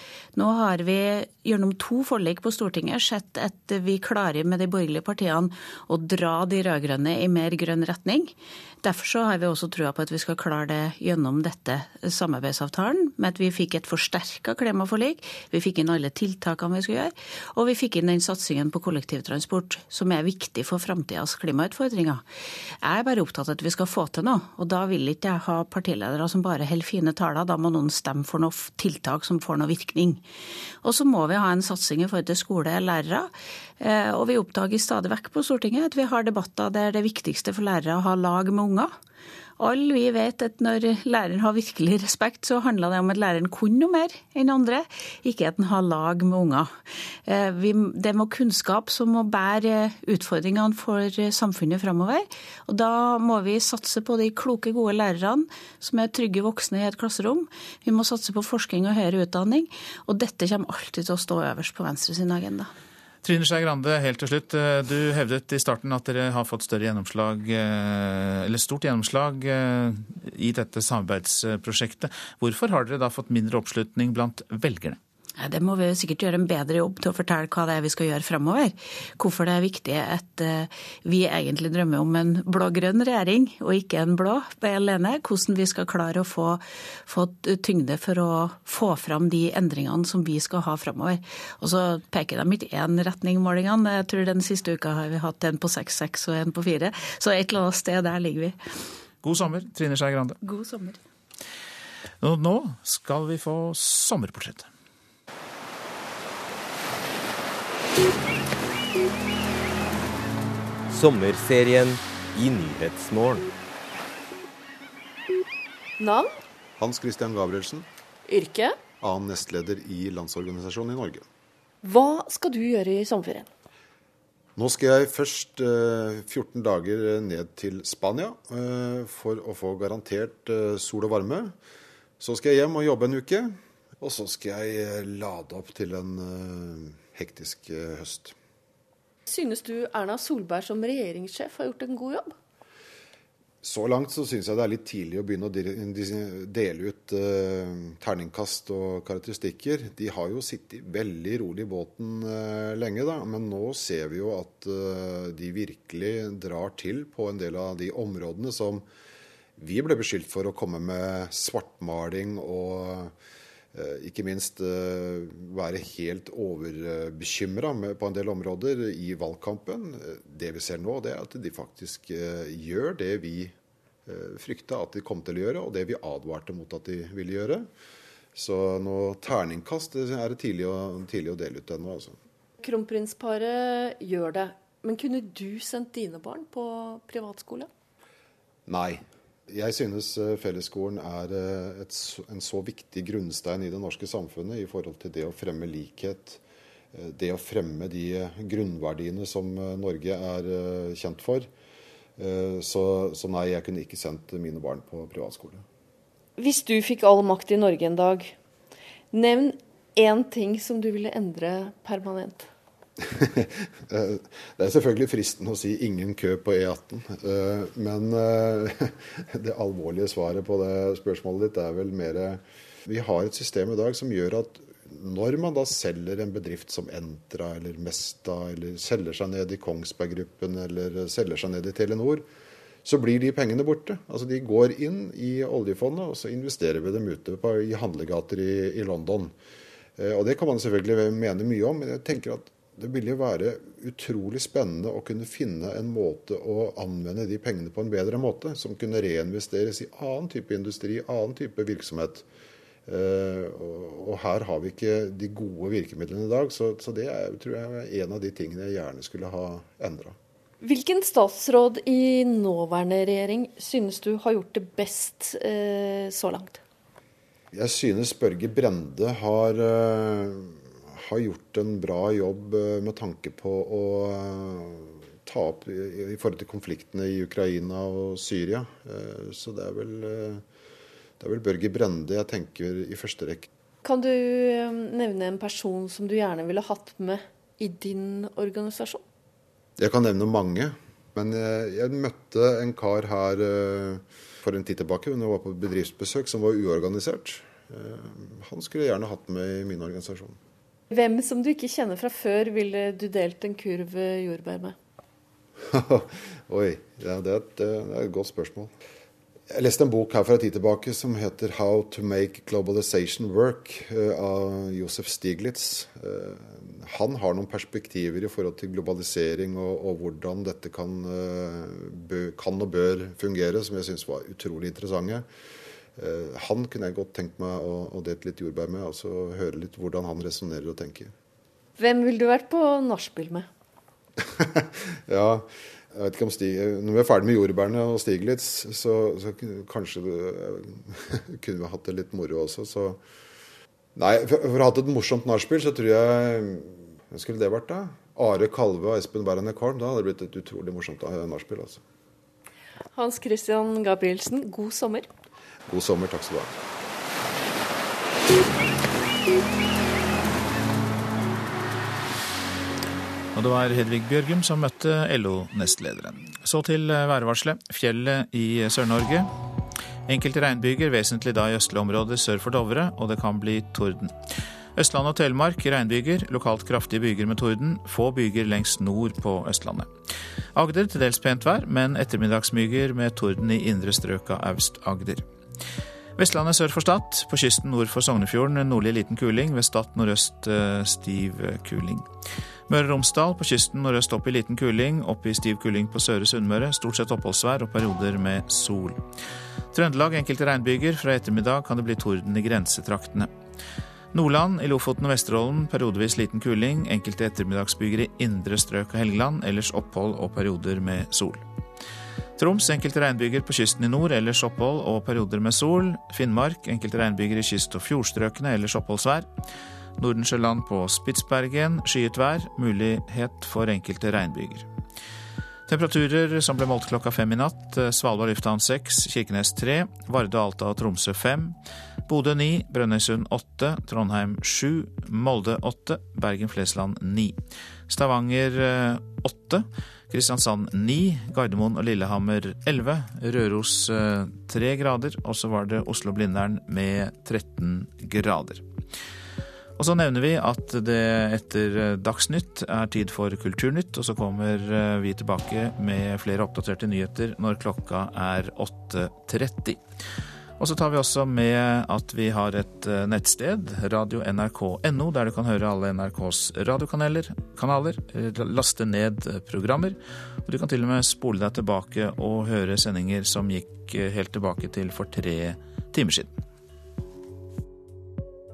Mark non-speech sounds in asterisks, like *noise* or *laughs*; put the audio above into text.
Nå har vi gjennom to forlik på Stortinget sett at vi klarer med de borgerlige partiene å dra de rød-grønne i mer grønn retning. Derfor har vi også trua på at vi skal klare det gjennom dette samarbeidsavtalen, med at vi fikk et forsterka klimaforlik, vi fikk inn alle tiltakene vi skulle gjøre, og vi fikk inn den satsingen på kollektivtransport som er viktig for framtidas klimautfordringer. Jeg er bare opptatt av at vi skal få til noe, og da vil ikke jeg ha partiledere som bare holder fine taler, da må noen stemme for noe tiltak som får noe virkning. Og så må vi ha en satsing i forhold til skole og lærere. Eh, og vi oppdager stadig vekk på Stortinget at vi har debatter der det viktigste for lærere er å ha lag med unger. Alle vi vet at når læreren har virkelig respekt, så handler det om at læreren kunne noe mer enn andre, ikke at han har lag med unger. Eh, det må kunnskap som må bære utfordringene for samfunnet framover. Og da må vi satse på de kloke, gode lærerne som er trygge voksne i et klasserom. Vi må satse på forskning og høyere utdanning. Og dette kommer alltid til å stå øverst på Venstre sin agenda. Trine Skei Grande, helt til slutt. Eh, du hevdet i starten at dere har fått større gjennomslag, eh, eller stort gjennomslag eh, i dette samarbeidsprosjektet. Hvorfor har dere da fått mindre oppslutning blant velgerne? Det må vi sikkert gjøre en bedre jobb til å fortelle hva det er vi skal gjøre fremover. Hvorfor det er viktig at eh, vi egentlig drømmer om en blå-grønn regjering, og ikke en blå alene. Hvordan vi skal klare å få, få, tyngde for å få fram de endringene som vi skal ha fremover. Og så peker de ikke én retning, målingene. Jeg tror den siste uka har vi hatt en på 6-6 og en på 4. Så et eller annet sted der ligger vi. God sommer, Trine Skei Grande. God sommer. Nå skal vi få sommerportrettet. Sommerserien i Nyhetsmorgen. Navn? Hans Christian Gabrielsen. Yrke? Annen nestleder i Landsorganisasjonen i Norge. Hva skal du gjøre i sommerferien? Nå skal jeg først eh, 14 dager ned til Spania eh, for å få garantert eh, sol og varme. Så skal jeg hjem og jobbe en uke. Og så skal jeg eh, lade opp til en eh, hektisk eh, høst. Synes du Erna Solberg som regjeringssjef har gjort en god jobb? Så langt så syns jeg det er litt tidlig å begynne å dele ut uh, terningkast og karakteristikker. De har jo sittet veldig rolig i båten uh, lenge, da. Men nå ser vi jo at uh, de virkelig drar til på en del av de områdene som vi ble beskyldt for å komme med svartmaling og Eh, ikke minst eh, være helt overbekymra på en del områder i valgkampen. Det vi ser nå, det er at de faktisk eh, gjør det vi frykta at de kom til å gjøre, og det vi advarte mot at de ville gjøre. Så noe terningkast er det tidlig å, tidlig å dele ut ennå. Altså. Kronprinsparet gjør det, men kunne du sendt dine barn på privatskole? Nei. Jeg synes eh, fellesskolen er eh, et, en så viktig grunnstein i det norske samfunnet i forhold til det å fremme likhet. Eh, det å fremme de grunnverdiene som Norge er kjent for. Så, så nei, jeg kunne ikke sendt mine barn på privatskole. Hvis du fikk all makt i Norge en dag, nevn én ting som du ville endre permanent. Det er selvfølgelig fristende å si 'ingen kø på E18'. Eh, men eh, *laughs* det alvorlige svaret på det spørsmålet ditt er vel mer Vi har et system i dag som gjør at når man da selger en bedrift som Entra eller Mesta, eller selger seg ned i Kongsberg Gruppen eller selger seg ned i Telenor, så blir de pengene borte. Altså De går inn i oljefondet, og så investerer vi dem ute på, i handlegater i, i London. Eh, og Det kan man selvfølgelig mene mye om, men jeg tenker at det ville jo være utrolig spennende å kunne finne en måte å anvende de pengene på en bedre måte, som kunne reinvesteres i annen type industri, annen type virksomhet. Uh, og her har vi ikke de gode virkemidlene i dag, så, så det er, tror jeg er en av de tingene jeg gjerne skulle ha endra. Hvilken statsråd i nåværende regjering synes du har gjort det best uh, så langt? Jeg synes Børge Brende har uh, har gjort en bra jobb eh, med tanke på å eh, ta opp i, forhold til konfliktene i Ukraina og Syria. Eh, så det er vel, det er vel Børge Brende jeg tenker i første rekke. Kan du nevne en person som du gjerne ville hatt med i din organisasjon? Jeg kan nevne mange. Men jeg møtte en kar her for en tid tilbake når jeg var på bedriftsbesøk, som var uorganisert. Han skulle jeg gjerne hatt med i min organisasjon. Hvem som du ikke kjenner fra før, ville du delt en kurv jordbær med? *laughs* Oi, ja, det, er et, det, er et, godt spørsmål. Jeg leste en bok her for en tid tilbake som heter 'How to Make Globalization Work' eh, av Josef Stiglitz. Eh, han har noen perspektiver i forhold til globalisering og, og hvordan dette kan, eh, kan, og bør fungere, som jeg syns var utrolig interessante. Eh, han kunne jeg godt tenkt meg å, å dele litt jordbær med, altså høre litt hvordan han resonnerer og tenker. Hvem ville du vært på nachspiel med? *laughs* ja, Jeg vet ikke om Stig, Når vi er ferdig med jordbærene og Stiglitz, så, så kanskje *laughs* kunne vi hatt det litt moro også. Så Nei, for, for å ha hatt et morsomt nachspiel, så tror jeg Hvem skulle det vært, da? Are Kalve og Espen Bærane Holm. Da hadde det blitt et utrolig morsomt nachspiel. altså. Hans Christian Gabrielsen, god sommer. God sommer. Takk skal du ha. Og det var Hedvig Bjørgum som møtte LO-nestlederen. Så til værvarselet. Fjellet i Sør-Norge. Enkelte regnbyger, vesentlig da i østlige sør for Dovre, og det kan bli torden. Østland og Telemark regnbyger, lokalt kraftige byger med torden. Få byger lengst nord på Østlandet. Agder til dels pent vær, men ettermiddagsmyger med torden i indre strøk av Aust-Agder. Vestlandet sør for Stad. På kysten nord for Sognefjorden nordlig liten kuling. Ved Stad nordøst stiv kuling. Møre og Romsdal på kysten nordøst opp i liten kuling. Opp i stiv kuling på Søre Sunnmøre. Stort sett oppholdsvær og perioder med sol. Trøndelag enkelte regnbyger. Fra ettermiddag kan det bli torden i grensetraktene. Nordland, i Lofoten og Vesterålen periodevis liten kuling. Enkelte ettermiddagsbyger i indre strøk av Helgeland. Ellers opphold og perioder med sol. Troms enkelte regnbyger på kysten i nord, ellers opphold og perioder med sol. Finnmark enkelte regnbyger i kyst- og fjordstrøkene, ellers oppholdsvær. Nordensjøland på Spitsbergen skyet vær, mulighet for enkelte regnbyger. Temperaturer som ble målt klokka fem i natt. Svalbard lufthavn seks, Kirkenes tre, Vardø, Alta og Tromsø fem. Bodø ni, Brønnøysund åtte, Trondheim sju, Molde åtte, Bergen-Flesland ni. Stavanger åtte, Kristiansand 9, Gardermoen og Lillehammer elleve, Røros 3 grader, og så var det Oslo-Blindern med 13 grader. Og så nevner vi at det etter Dagsnytt er tid for Kulturnytt, og så kommer vi tilbake med flere oppdaterte nyheter når klokka er 8.30. Og så tar vi også med at vi har et nettsted, radio.nrk.no, der du kan høre alle NRKs radiokanaler, kanaler, laste ned programmer. Og du kan til og med spole deg tilbake og høre sendinger som gikk helt tilbake til for tre timer siden.